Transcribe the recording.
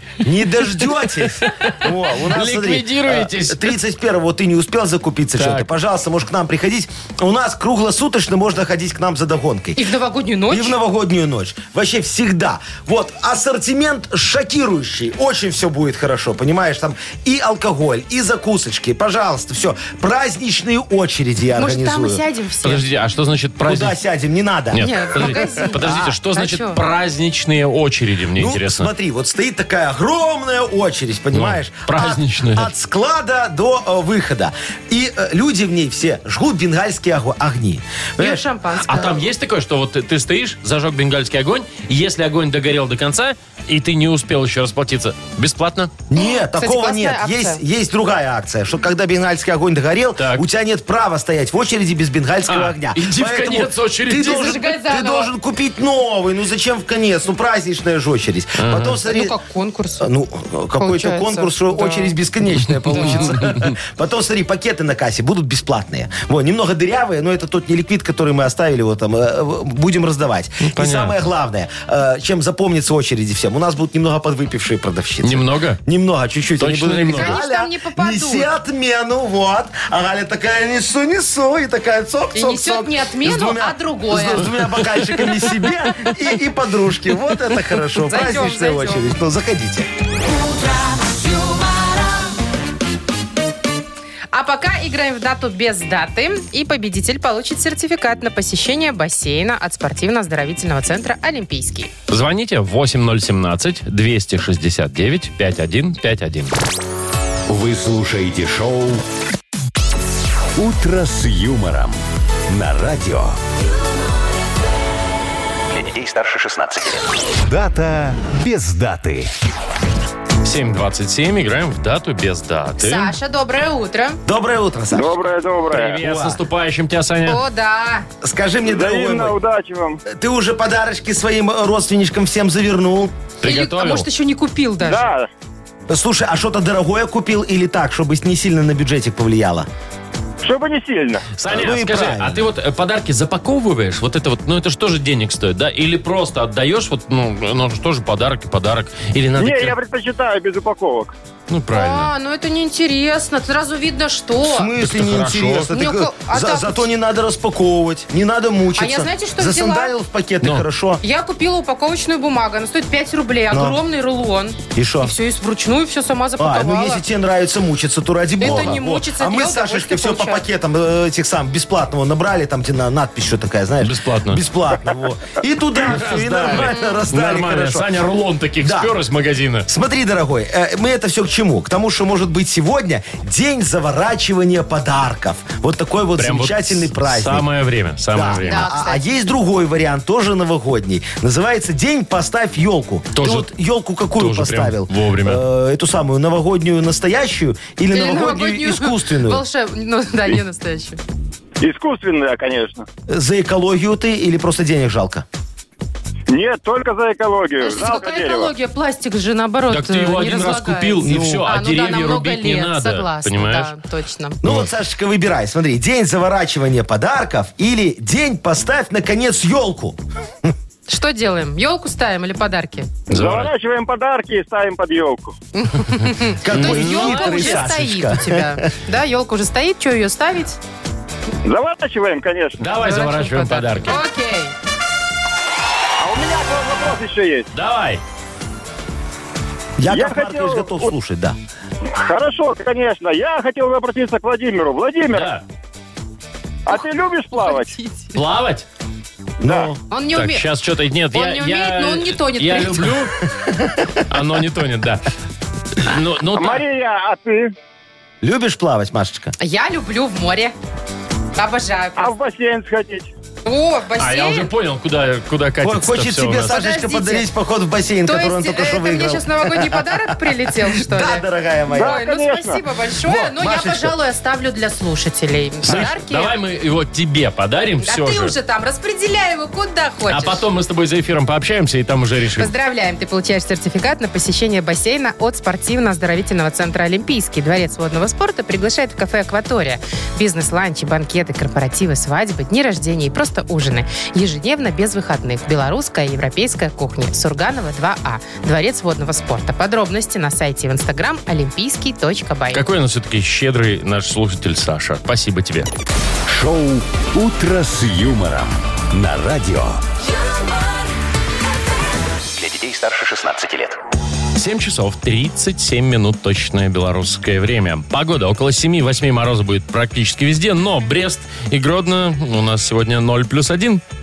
не дождетесь. Во, у нас, смотри, Ликвидируетесь. э, 31-го ты не успел закупиться Так. чем-то. Пожалуйста, можешь к нам приходить. У нас круглосуточно можно ходить к нам за догонкой. И в новогоднюю ночь. И в новогоднюю ночь. Вообще всегда. Вот, ассортимент шокирующий. Очень все будет хорошо, понимаешь? Там и алкоголь, и закусочки. Пожалуйста, все. Праздничные очереди я Может, там и организую. сядем все. Подождите, а что значит Куда праздник? сядем? Не надо. Нет, Нет, в подождите, магазин. подождите, А, что а значит чё? праздничные очереди, мне Ну, интересно. смотри, вот стоит такая огромная очередь, понимаешь? Ну, праздничная. От, от склада до э, выхода. И э, люди в ней все жгут бенгальские огу- огни. Пьют Понимаешь? шампанское. А там есть такое, что вот ты, ты стоишь, зажег бенгальский огонь, и если огонь догорел до конца, и ты не успел еще расплатиться, бесплатно? Нет, ну, Кстати, такого классная нет. акция. Есть, есть другая акция, что когда бенгальский огонь догорел, Так. у тебя нет права стоять в очереди без бенгальского А, огня. иди в конец очереди. Ты Иди должен, зажигать ты заново. должен купить новый. Ну зачем в конец? Ну праздничная же очередь. Потом смотри, Ну, как конкурс. ну, какой-то Получается, конкурс, что да. очередь бесконечная получится. Потом, смотри, пакеты на кассе будут бесплатные. Вот, немного дырявые, но это тот не ликвид, который мы оставили, вот там, э, э, будем раздавать. И Ну, понятно. самое главное, э, чем запомнится очереди всем, у нас будут немного подвыпившие продавщицы. Немного? Немного, чуть-чуть. Точно немного? Конечно, «Галя, там не попадут». неси отмену, вот. А Галя такая, несу, несу. И такая, цок, И цок, несет цок. не отмену, С двумя- а другое. С, с двумя бокальчиками себе и, и подружке. Вот это хорошо. Зайдем, Праздничная зайдем. очередь. Ну, заходите. А пока играем в дату без даты. И победитель получит сертификат на посещение бассейна от спортивно-оздоровительного центра «Олимпийский». Звоните 8017-269-5151. Вы слушаете шоу «Утро с юмором» на радио. Для детей старше 16 лет. Дата без даты. 7.27, играем в дату без даты. Саша, доброе утро. Доброе утро, Саша. Доброе, доброе. Привет, с наступающим тебя, Э, Саня. О, да. Скажи мне, дорогой Взаимно, мой, удачи вам. ты уже подарочки своим родственничкам всем завернул? Или, а Приготовил? может, еще не купил даже. Да, Слушай, а что-то дорогое купил или так, чтобы не сильно на бюджетик повлияло? чтобы не сильно. Саня, Ну и скажи, правильно. а ты вот э, подарки запаковываешь? Вот это вот, ну это же тоже денег стоит, да? Или просто отдаешь, вот, ну, ну что же подарок и подарок? Или надо... Не, к- я предпочитаю без упаковок. Ну правильно. А, ну это неинтересно. Сразу видно, что. В смысле так неинтересно? хорошо. Ну, Ты ко- а за- так- Зато не надо распаковывать, не надо мучиться. А я знаете, что взяла? Засандалил в пакеты, Ну. хорошо. Я купила упаковочную бумагу. Она стоит 5 рублей. Ну. Огромный рулон. И что? И все, и вручную все сама А, запаковала. ну если тебе нравится мучиться, то ради Это бога. не Вот. мучиться, а это мы я с Сашечкой удовольствие все по получаю. пакетам э, этих сам бесплатного набрали, там тебе на- надпись что такая, знаешь? Бесплатно. Бесплатно, вот. И туда А, всё, и нормально Ну, раздали, Нормально, хорошо. Саня рулон таких Да. спер из магазина. Смотри, дорогой, э, мы это все к чему? К тому, что может быть сегодня день заворачивания подарков. Вот такой вот Прям вот замечательный с- праздник. Самое время, самое Да. время. Да. А, а есть другой вариант, тоже новогодний. Называется День поставь елку. Тоже- Ты вот елку какую тоже прям поставил? вовремя. Э, эту самую новогоднюю настоящую или, Или новогоднюю, искусственную? Волшеб... Ну да, не настоящую. Искусственная, конечно. За экологию ты или просто денег жалко? Нет, только за экологию. Подождите, Жалко какая дерево. экология? Пластик же, наоборот, Так ты его э, не один раз разлагается. купил, и всё, а ну да, деревья на много рубить не лет, надо, Согласна, понимаешь? да, точно. Ну вот, Сашечка, выбирай. Смотри, день заворачивания подарков или день поставь, наконец, елку. Что делаем? Елку ставим или подарки? Заворачивай. Заворачиваем подарки и ставим под елку. То Какой есть елка хитрый уже стоит Сашечка. у тебя. Да, елка уже стоит, что ее ставить? Заворачиваем, конечно. Давай заворачиваем подарки. Окей. А у меня к вам вопрос еще есть. Давай. Яков Я Маркович хотел- готов вот- слушать, да. Хорошо, конечно. Я хотел бы обратиться к Владимиру. Владимир, Да. а ты любишь плавать? Плавать? Но Он не так, умеет. сейчас что-то нет. Он я, не умеет, я- но он не тонет Я при этом. люблю. Оно не тонет, да. Ну, ну да. Мария, а ты? любишь плавать, Машечка? Я люблю в море. Обожаю. А в бассейн сходить? О, в бассейн? А я уже понял, куда, куда Он катится хочет все у тебе, нас. Сашечка, Подождите. подарить поход в бассейн, То который он есть э, только это что мне выиграл. сейчас новогодний подарок прилетел, что ли? Да, дорогая моя. Ой, ну Конечно. спасибо большое, Вот, но Машечка. я, пожалуй, оставлю для слушателей Саш, подарки. давай мы его тебе подарим а все ты же. уже там распределяй его куда хочешь. А потом мы с тобой за эфиром пообщаемся и там уже решим. Поздравляем, ты получаешь сертификат на посещение бассейна от спортивно-оздоровительного центра «Олимпийский». Дворец водного спорта приглашает в кафе «Акватория». Бизнес-ланчи, банкеты, корпоративы, свадьбы, дни рождения и просто ужины. Ежедневно без выходных. Белорусская и европейская кухня. Сурганова 2А. Дворец водного спорта. Подробности на сайте и в инстаграм олимпийский.бай. Какой он все-таки щедрый наш слушатель Саша. Спасибо тебе. Шоу «Утро с юмором» на радио. Для детей старше 16 лет. 7 часов 37 минут точное белорусское время. Погода около 7-8 мороза будет практически везде, но Брест и Гродно у нас сегодня 0 плюс 1.